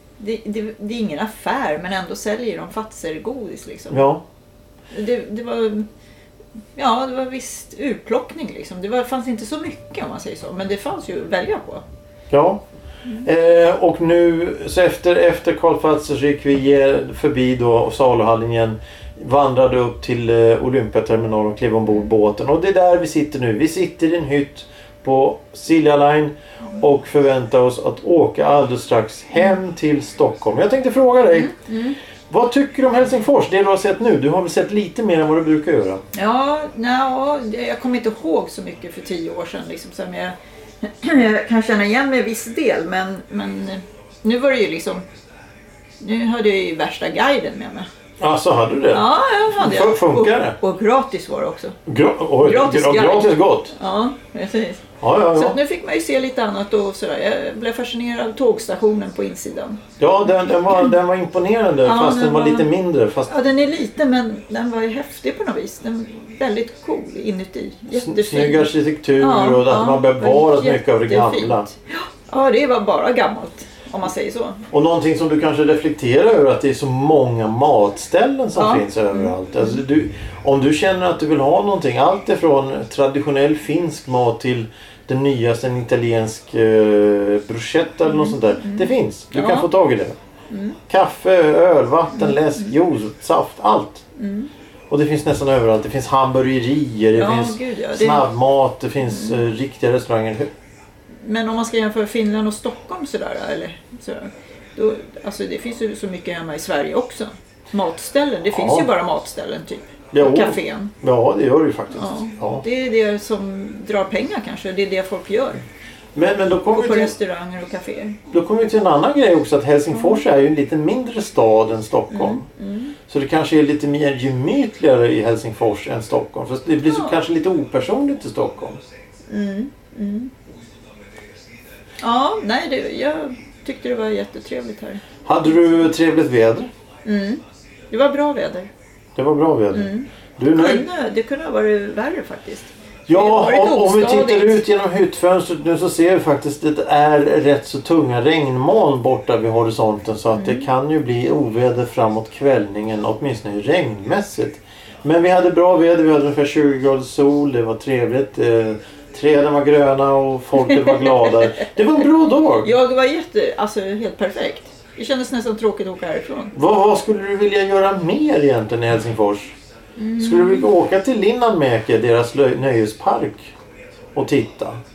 Det, det, det är ingen affär, men ändå säljer de Fatser-godis liksom. Ja. Det, det var... Ja, det var visst urplockning liksom. Det var, fanns inte så mycket om man säger så, men det fanns ju att välja på. Ja. Eh, och nu så efter, efter Karl Fatzer så gick vi ge- förbi då och saluhallen igen. Vandrade upp till eh, Olympiaterminalen och klev ombord båten. Och det är där vi sitter nu. Vi sitter i en hytt på Silja Line och förväntar oss att åka alldeles strax hem till Stockholm. Jag tänkte fråga dig. Mm, Vad tycker du om Helsingfors? Det du har sett nu. Du har väl sett lite mer än vad du brukar göra? Ja, nja, det- jag kommer inte ihåg så mycket för tio år sedan. Liksom, så här, men jag, jag kan känna igen mig i viss del, men, men nu var det ju liksom... Nu hade jag ju värsta guiden med mig. Ja, så hade du det? Ja, jag hade jag. Fun- funkar det? Och, och gratis var det också. Gra- oj, Gratis gra- guide. gratis gott? Ja, precis. Ja, ja, Så ja. att nu fick man ju se lite annat och sådär. Jag blev fascinerad av tågstationen på insidan. Ja, den, den, var, den var imponerande Ja, fast den den var, var- lite mindre. Fast Ja, den är liten men den var ju häftig på något vis. Den var väldigt cool inuti. Jättefin. snygg arkitektur och att man bevarat mycket av det jättefint. gamla. Ja, det var bara gammalt om man säger så. Och någonting som du kanske reflekterar över att det är så många matställen som Ja. Mm. finns överallt. Alltså, du, om du känner att du vill ha någonting, allt ifrån traditionell finsk mat till den nyaste en italiensk eh, bruschetta eller något sånt där. Det finns. Du kan Mm. Ja. Mm. få tag i det. Kaffe, öl, vatten, läsk, juice, saft. Allt. Och det finns nästan överallt. Det finns hamburgerier, det Mm. Ja, finns gud, ja. Det- Mm. snabbmat, det finns eh, riktiga restauranger. Men om man ska jämföra Finland och Stockholm sådär, eller sådär, då, alltså det finns ju så mycket hemma i Sverige också. Matställen, det finns Ja. ju bara matställen typ. Jo. Och kafén. Ja, det gör det ju faktiskt. Ja. Ja. Det är det som drar pengar kanske, det är det folk gör. Men, men då kommer Går vi på till- restauranger och kaféer. Då kommer vi till en annan grej också att Helsingfors är ju en lite mindre stad än Stockholm. Så det kanske är lite mer gemytligare i Helsingfors än Stockholm. För det blir så, Ja. kanske lite opersonligt i Stockholm. Ja, nej, det, jag tyckte det var jättetrevligt här. Hade du trevligt väder? Det var bra väder. Det var bra väder. Du är nöjd? Kunde, det kunde ha varit värre faktiskt. Det har Ja, varit om, om vi tittar ostadigt. ut genom hyttfönstret nu så ser vi faktiskt att det är rätt så tunga regnmoln borta vid horisonten. Så att Mm. det kan ju bli oväder framåt kvällningen, åtminstone regnmässigt. Men vi hade bra väder, vi hade ungefär 20 grader sol, det var trevligt. Eh, träden var gröna och folket var glada. Det var en bra dag. Jag var jätte, alltså helt perfekt. Det kändes nästan tråkigt att åka härifrån. Vad, vad skulle du vilja göra mer egentligen i Helsingfors? Skulle Mm. du vilja åka till Linnanmäki, deras lö- nöjespark, och titta?